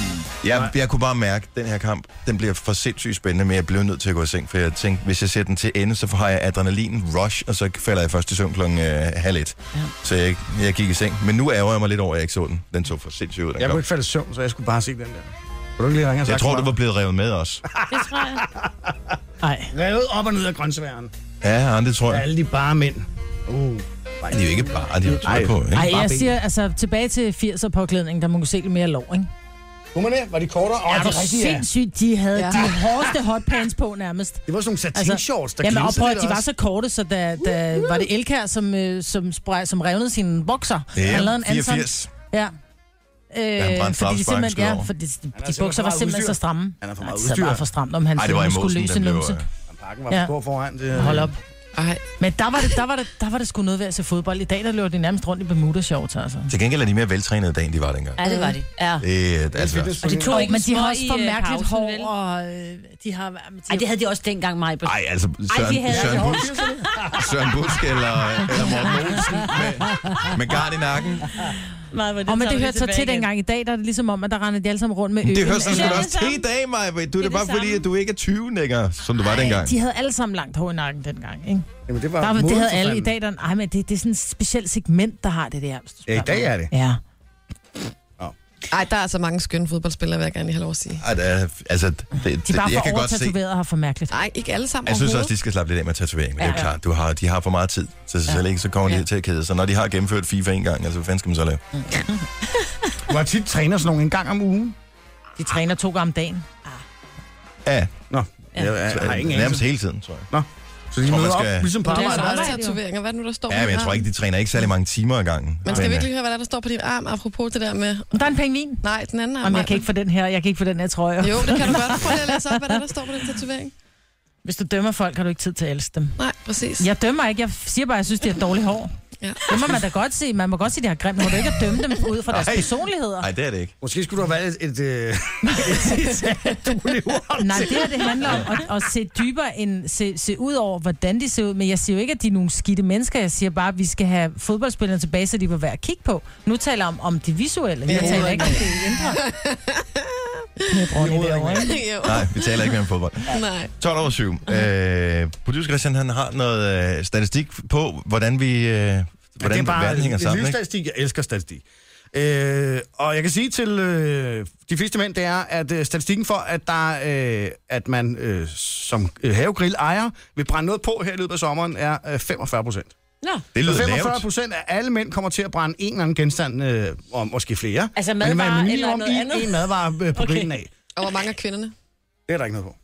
Jeg, jeg kunne bare mærke, at den her kamp, den bliver for sindssygt spændende, men jeg blev nødt til at gå i seng, for jeg tænkte, hvis jeg sætter den til ende, så har jeg adrenalin rush, og så falder jeg først i søvn klokken øh, halv et. Ja. Så jeg, jeg gik i seng. Men nu ærger jeg mig lidt over, at jeg ikke så den. Den så for sindssygt ud, den Jeg kamp. kunne ikke falde i søvn, så jeg skulle bare se den der. Kunne du ikke lige ringe Jeg og sagt tror, til det var mig? blevet revet med os. Det tror jeg. Nej. Revet op og ned af grøntsaværen. Ja, ja, det tror jeg. Alle de bare mænd. Uh. De er jo ikke bare, de er jo tøj Ej. på, ikke? Ej, Bare jeg ben. siger, altså tilbage til 80'er påklædning, der må kunne se lidt mere lov, ikke? Kunne man det? Var de kortere? Åh, Er det du er rigtigt, ja. sindssygt, de havde Ja. ja. de hårdeste hotpants på nærmest. Det var sådan nogle satin-shorts, der Altså, jamen, og glinsede prøv, at- lidt de var også. så korte, så da, da var det Elkær, som, øh, som, sprej, som revnede sine bokser. Han lavede Ja, en Anton. 84. Ja. han brændte Øh, fordi de flagsparken simpelthen, skyder ja, over. fordi de, er de simpelthen for bukser var meget simpelthen udstyr. så stramme. Han er for Ej, meget det sad udstyr. bare for stramt, om han Ej, det var simpelthen skulle Emosen, løse den blev... numse. øh, Pakken var Ja. for stor foran. Det, Hold op. Ej, Men der var, det, der, var det, der var det sgu noget ved at se fodbold. I dag, der løber de nærmest rundt i Bermuda shorts, altså. øh, Til gengæld er de mere veltrænede i dag, end de var dengang. Ja, det var det. Ja. Det, altså, Og de tog Jo, ikke men de små har også i, for øh, mærkeligt pausen, hår, vel? og øh, de har... De Ej, det havde de også dengang mig på. ej, altså Søren, de havde- Søren Busk, Søren Busk eller, eller Morten Olsen med, med garn i nakken. Meget var og men det tager vi hørte så tilbage til igen. dengang i dag, der er det ligesom om, at der render de alle sammen rundt med øl. Det hører sig sgu det da også samme. til i dag, Maja. Du er det, det bare fordi, samme. at du ikke er 20 længere, som du var dengang. De havde alle sammen langt hår i nakken dengang, ikke? Jamen, det var Der, var- det moden havde for alle i fanden. dag. Der, ej, men det, det er sådan et specielt segment, der har det der. hvis du Ja, i spørger dag mig. er det. Ja. Altså, Ej, der er altså mange skønne fodboldspillere, vil jeg gerne lige have lov at sige. Ej, der er- altså, det, det, De er bare jeg kan for godt se. overtatoveret og har for mærkeligt. Nej, ikke alle sammen Jeg synes også, overhovedet. de skal slappe lidt af med tatovering. Ja, det er jo Ja. klart, du har, de har for meget tid til sig selv, ikke? så kommer de Ja. til at kede sig. Når de har gennemført FIFA en gang, altså, hvad fanden skal man så lave? Hvor tit træner sådan nogle en gang om ugen? De træner to gange om dagen. Ja, Nå, jeg, jeg, så, øh, jeg har ingen nærmest anelse. hele tiden, tror jeg. Så de Tror, man møder skal- op, ligesom på Det er arbejde. så- også arbejde, jo. tatoveringer. Hvad er det nu, der står Ja, på men din jeg tror arm? ikke, de træner ikke særlig mange timer ad gangen. Man skal Men, øh, virkelig høre, hvad der, er, der står på din arm, apropos det der med... Men Der er en pingvin. Nej, den anden arm. Jamen, jeg kan Maja. ikke få den her, jeg kan ikke få den her trøje. Jo, det kan du godt. Prøv lige at læse op, hvad der, er, der står på den tatovering. Hvis du dømmer folk, har du ikke tid til at elske dem. Nej, præcis. Jeg dømmer ikke, jeg siger bare, at jeg synes, de har dårligt hår. Ja. Det må man da godt se. Man må godt se, de har grimt. Må du ikke at dømme dem ud fra deres Ej. personligheder? Nej, det er det ikke. Måske skulle du have valgt et... øh, et ord. Nej, det her det handler om at, at se dybere end se, se ud over, hvordan de ser ud. Men jeg siger jo ikke, at de er nogle skidte mennesker. Jeg siger bare, at vi skal have fodboldspillerne tilbage, så de var værd at kigge på. Nu taler jeg om, om det visuelle. Jeg Ja. taler ikke om det indre. Med brønde derovre, ikke? jo, Nej, vi taler ikke mere om fodbold. nej. 12 over 7. Øh, producer Christian, han har noget øh, statistik på, hvordan vi... Øh, hvordan det er bare verden hænger en sammen, ikke? livsstatistik. Jeg elsker statistik. Øh, og jeg kan sige til øh, de fleste mænd, det er, at øh, statistikken for, at, der, øh, at man øh, som øh, havegrill ejer vil brænde noget på her i løbet af sommeren, er øh, 45 procent. Nå. Det Så lyder 45 lavt. procent af alle mænd kommer til at brænde en eller anden genstand, øh, og måske flere. Altså Men man madvarer vil eller minimum noget en, andet? En madvarer øh, på Okay. okay. grillen af. Og hvor mange af kvinderne? Det er der ikke noget på.